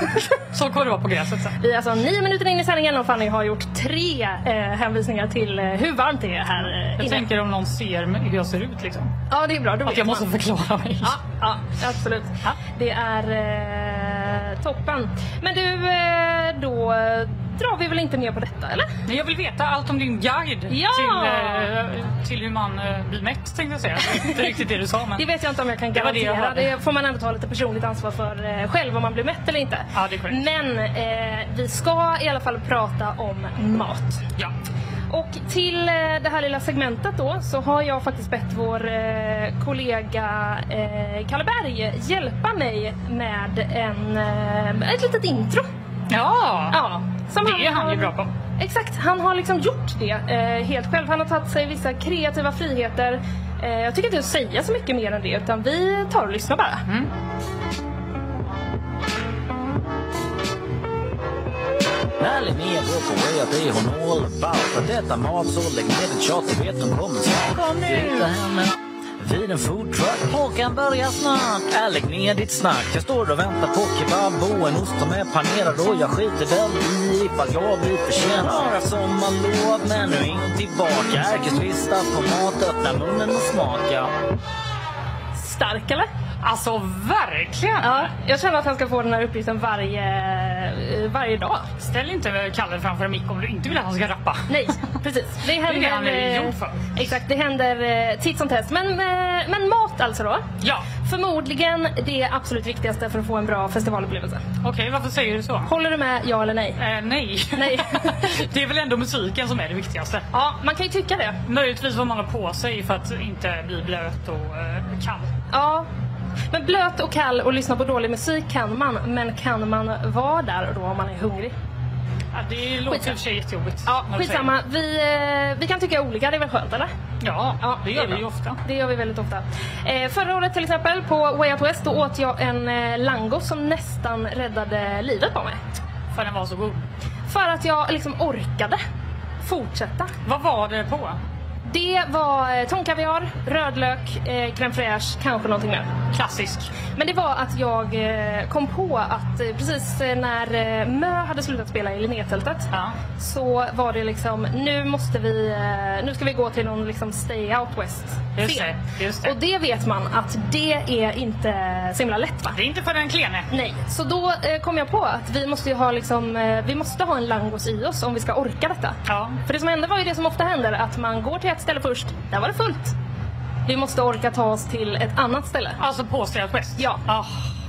Så kommer det vara på gräset sen. Vi är alltså nio minuter in i sändningen och Fanny har gjort tre eh, hänvisningar till eh, hur varmt det är här eh, Jag inne. tänker om någon ser mig- hur jag ser ut liksom. Ja, det är bra. Då Att vet jag man. måste förklara mig. Ja, ja absolut. Ja. Det är eh, toppen. Men du, eh, då eh, drar vi väl inte ner på detta, eller? Men jag vill veta allt om din guide Ja! till, eh, till hur man eh, blir mätt tänkte jag säga. Det är inte riktigt det du sa men. Det vet jag inte om jag kan Det var det jag garantera. Det, hörde. får man ändå ta lite personligt ansvar för eh, själv om man blir mätt eller inte. Ja, det är korrekt. Men eh, vi ska i alla fall prata om mat. Ja. Och till eh, det här lilla segmentet då så har jag faktiskt bett vår eh, kollega eh, Kalle Berg hjälpa mig med en, eh, ett litet intro. Ja! Ja, som Det är han ju har- bra på. Exakt, han har liksom gjort det eh, helt själv. Han har tagit sig vissa kreativa friheter. Eh, jag tycker inte att säga så mycket mer än det utan vi tar och lyssnar bara. Mm. När Linné går på way att det hon all about Att äta mat så lägg ner ditt tjat, du vet hon kommer snart Kom nu! vid en foodtruck. Håkan börjar snart. Äh, lägg ner ditt snack. Jag står och väntar på kebab och en ost som är panerad och jag skiter väl i ifall jag blir försenad. Bara sommarlov men nu in tillbaka. Ärkeslista på mat, öppna munnen och smaka. Stark eller? Alltså verkligen! Ja, jag känner att han ska få den här uppgiften varje, eh, varje dag. Ställ inte Kalle framför en mick om du inte vill att han ska rappa. Nej, precis. Det det han händer... är eh, gjord för. Exakt, det händer eh, titt som tätt. Men, eh, men mat alltså då? Ja, Förmodligen det absolut viktigaste för att få en bra festivalupplevelse. okej varför säger du så? Håller du med, ja eller nej? Eh, nej. Nej. det är väl ändå musiken som är det viktigaste. Ja, man kan ju tycka det. Möjligtvis vad man har på sig för att inte bli blöt och eh, kall. Ja. Men blöt och kall och lyssna på dålig musik kan man, men kan man vara där då om man är hungrig? Ja, det låter i och Skitsamma. för sig jättejobbigt. Ja, när du säger skitsamma. Vi, eh, vi kan tycka olika, det är väl skönt eller? det. Ja, Ja, det det är gör vi ju bra. ofta. Det gör vi väldigt ofta. Eh, förra året till exempel på Way Out West då åt jag en eh, langos som nästan räddade livet på mig. För den var så god. För att jag liksom orkade fortsätta. Vad var det på? Det var eh, tonkaviar, rödlök, eh, crème fraîche, kanske någonting mer. Klassisk. Men det var att jag eh, kom på att eh, precis eh, när eh, Mö hade slutat spela i Linnétältet Ja. så var det liksom, nu måste vi, eh, nu ska vi gå till någon liksom Stay Out West Just scen. det, just det. Och det vet man att det är inte så himla lätt va? Det är inte för den klene. Nej, så då eh, kom jag på att vi måste ju ha liksom, eh, vi måste ha en langos i oss om vi ska orka detta. Ja. För det som hände var ju det som ofta händer, att man går till ett ställe först, där var det fullt. Vi måste orka ta oss till ett annat ställe. Alltså på Stay Out West? Ja. Ah,